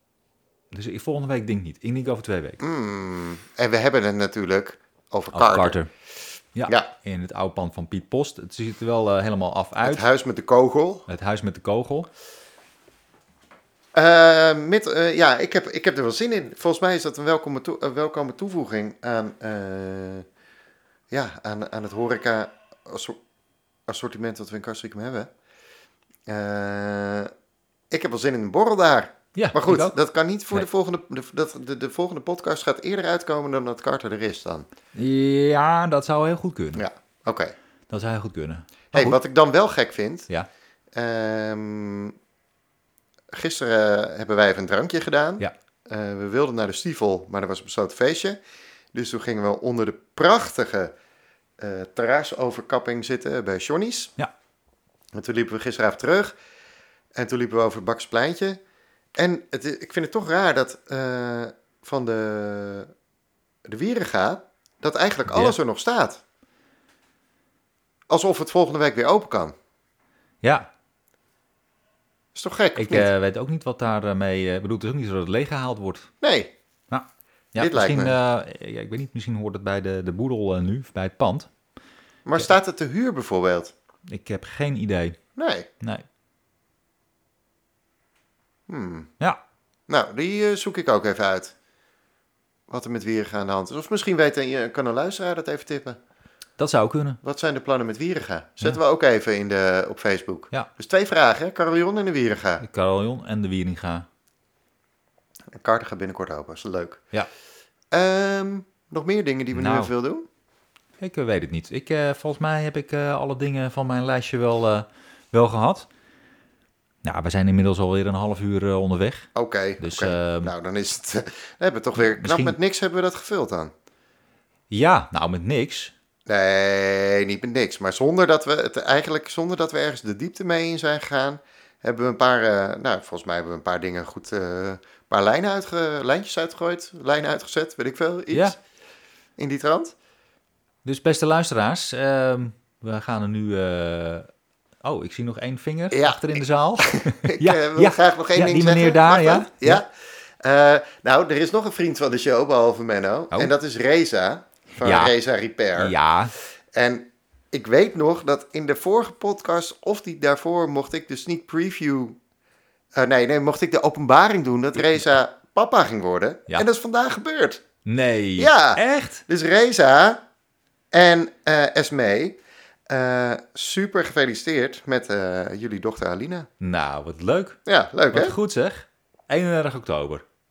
dus ik- volgende week denk ik niet. Ik denk over twee weken. Mm. En we hebben het natuurlijk over Over Carter. Carter. Ja, Ja. in het oude pand van Piet Post. Het ziet er wel eh, helemaal af uit. Het huis met de kogel. Het huis met de kogel. Eh, mid, eh, ja, ik heb, ik heb er wel zin in. Volgens mij is dat een welkome, toe- een welkome toevoeging aan, eh, ja, aan, aan het horeca asso- assortiment dat we in Kastrikum hebben. Eh, ik heb wel zin in een borrel daar. Ja, Maar ik ook. goed, dat kan niet voor Nee. de volgende. De, dat, de, de volgende podcast gaat eerder uitkomen dan dat Carter er is dan. Ja, dat zou heel goed kunnen. Ja, oké. Dat zou heel goed kunnen. Maar Hey, goed. wat ik dan wel gek vind. Oh. Ja. Ehm, gisteren hebben wij even een drankje gedaan. Ja. Eh, we wilden naar de Stiefel, maar er was een besloten feestje. Dus toen gingen we onder de prachtige eh, terrasoverkapping zitten bij Johnny's. Ja. En toen liepen we gisteravond terug. En toen liepen we over het Bakspleintje. En het, i- ik vind het toch raar dat eh, van de, de Wierenga... dat eigenlijk Ja. alles er nog staat. Alsof het volgende week weer open kan. Ja, Is toch gek? of ik niet? eh, weet ook niet wat daarmee... eh, Ik bedoel, het is ook niet zo dat het leeggehaald wordt. Nee. Ja, Dit lijkt misschien, eh, ja, ik weet niet, misschien hoort het bij de, de boedel eh, nu, of bij het pand. Maar staat het te huur bijvoorbeeld? Ik heb geen idee. Nee. Nee. Hmm. Ja, Nou, die eh, zoek ik ook even uit. Wat er met Wierig aan de hand is. Of misschien weet een, kan een luisteraar dat even tippen. dat zou kunnen. Wat zijn de plannen met Wieriga? Zetten we ook even in de, op Facebook. Ja. Dus twee vragen, hè? Carillon en de Wieriga. De carillon en de Wieringa. En Carter gaat binnenkort open, is leuk. Ja. Ehm, nog meer dingen die we nu Nou. even willen doen? Ik eh, weet het niet. Ik, eh, volgens mij heb ik eh, alle dingen van mijn lijstje wel, eh, wel gehad. Nou, we zijn inmiddels alweer een half uur eh, onderweg. Oké, Dus, oké. ehm, nou dan is het... we hebben we toch weer knap Misschien- met niks hebben we dat gevuld dan. Ja, nou met niks. Nee, niet met niks. Maar zonder dat we het eigenlijk, zonder dat we ergens de diepte mee in zijn gegaan, hebben we een paar, eh, nou volgens mij hebben we een paar dingen goed, eh, een paar lijnen uitge, lijntjes uitgegooid, lijnen uitgezet, weet ik veel, iets Ja. in die trant. Dus beste luisteraars, ehm, we gaan er nu... eh, Oh, ik zie nog één vinger Ja. achter in de zaal. Ik Ja, eh, wil ja. graag nog één Ja, ding die zeggen. meneer daar, Mag ja. dat? Ja. Eh, nou, er is nog een vriend van de show, behalve Menno, Oh. en dat is Reza, van Ja. Reza Repair. ja, En ik weet nog dat in de vorige podcast, of die daarvoor, mocht ik dus niet preview. eh, nee, nee, mocht ik de openbaring doen dat Reza papa ging worden. Ja. En dat is vandaag gebeurd. nee. Ja. Echt? Dus Reza en eh Esme, eh, super gefeliciteerd met eh, jullie dochter Alina. Nou, wat leuk. Ja, leuk hè? Wat goed zeg. 31 oktober.